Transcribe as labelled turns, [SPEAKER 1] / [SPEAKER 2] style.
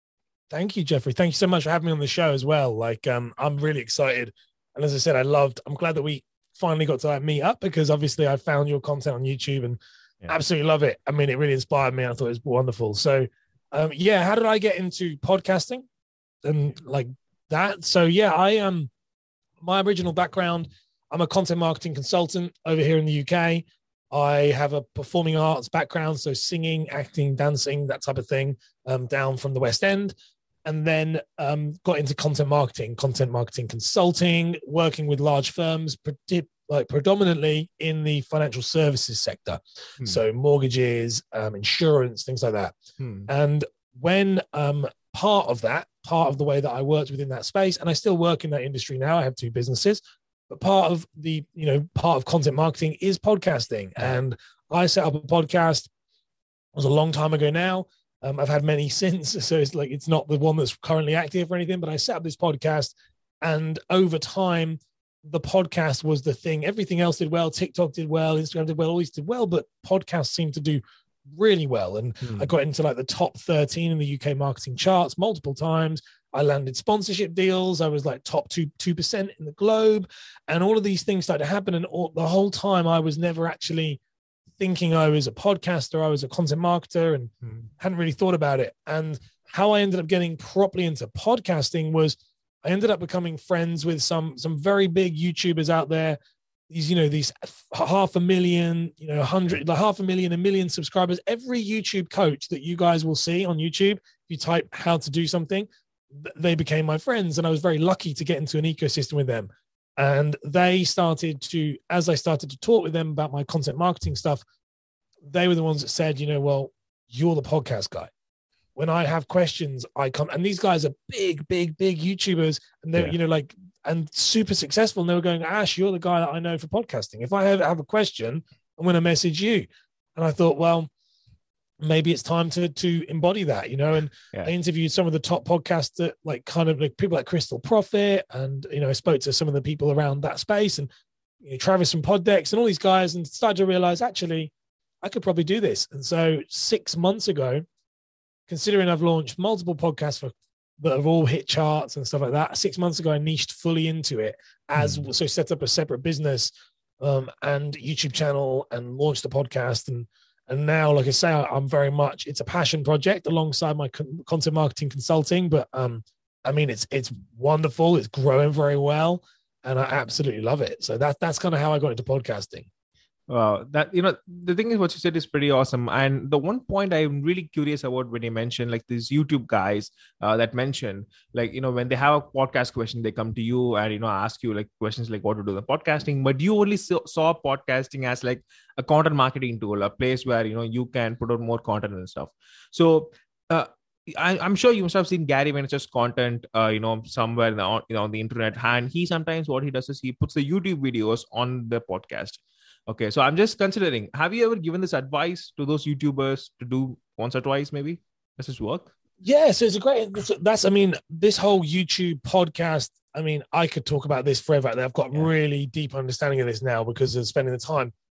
[SPEAKER 1] Thank you, Jeffrey. Thank you so much for having me on the show as well. Like, um, I'm really excited, and as I said, I loved. I'm glad that we finally got to like, meet up because obviously I found your content on YouTube and yeah. absolutely love it. I mean, it really inspired me. I thought it was wonderful. So, um, yeah, how did I get into podcasting and like that? So, yeah, I um, my original background, I'm a content marketing consultant over here in the UK. I have a performing arts background, so singing, acting, dancing, that type of thing, um, down from the West End. And then um, got into content marketing, content marketing consulting, working with large firms, like predominantly in the financial services sector. Hmm. So mortgages, um, insurance, things like that. Hmm. And when um, part of that, part of the way that I worked within that space, and I still work in that industry now, I have two businesses but part of the you know part of content marketing is podcasting. And i set up a podcast it was a long time ago now. Um, i've had many since so it's like it's not the one that's currently active or anything but i set up this podcast and over time the podcast was the thing. Everything else did well tiktok did well instagram did well all these did well but podcasts seemed to do really well and hmm. i got into like the top 13 in the uk marketing charts multiple times I landed sponsorship deals. I was like top two two percent in the globe, and all of these things started to happen. And all, the whole time, I was never actually thinking I was a podcaster. I was a content marketer, and mm. hadn't really thought about it. And how I ended up getting properly into podcasting was I ended up becoming friends with some some very big YouTubers out there. These, you know, these half a million, you know, hundred, like half a million, a million subscribers. Every YouTube coach that you guys will see on YouTube, if you type how to do something, they became my friends and i was very lucky to get into an ecosystem with them and they started to as i started to talk with them about my content marketing stuff they were the ones that said you know well you're the podcast guy when i have questions i come and these guys are big big big youtubers and they're yeah. you know like and super successful and they were going ash you're the guy that i know for podcasting if i have, have a question i'm going to message you and i thought well maybe it's time to to embody that you know and yeah. i interviewed some of the top podcasts that like kind of like people like Krystal Proffitt and you know i spoke to some of the people around that space and you know, travis from poddex and all these guys and started to realize actually i could probably do this and so six months ago considering i've launched multiple podcasts for that have all hit charts and stuff like that six months ago i niched fully into it as mm. so set up a separate business um, and youtube channel and launched the podcast and and now, like I say, I'm very much it's a passion project alongside my content marketing consulting. But um, I mean, it's it's wonderful. It's growing very well, and I absolutely love it. So that that's kind of how I got into podcasting.
[SPEAKER 2] Wow, that you know, the thing is, what you said is pretty awesome. And the one point I'm really curious about when you mentioned like these YouTube guys uh, that mention, like you know, when they have a podcast question, they come to you and you know ask you like questions like what to do the podcasting. But you only saw, saw podcasting as like a content marketing tool, a place where you know you can put out more content and stuff. So. Uh, I, am sure you must have seen Gary Vaynerchuk's content, uh, you know, somewhere on, you know, on the internet. And he sometimes what he does is he puts the YouTube videos on the podcast. Okay, so I'm just considering. Have you ever given this advice to those YouTubers to do once or twice? Maybe does this work?
[SPEAKER 1] Yeah, so it's a great. That's, I mean, this whole YouTube podcast. I mean, I could talk about this forever. I've got yeah. really deep understanding of this now because of spending the time.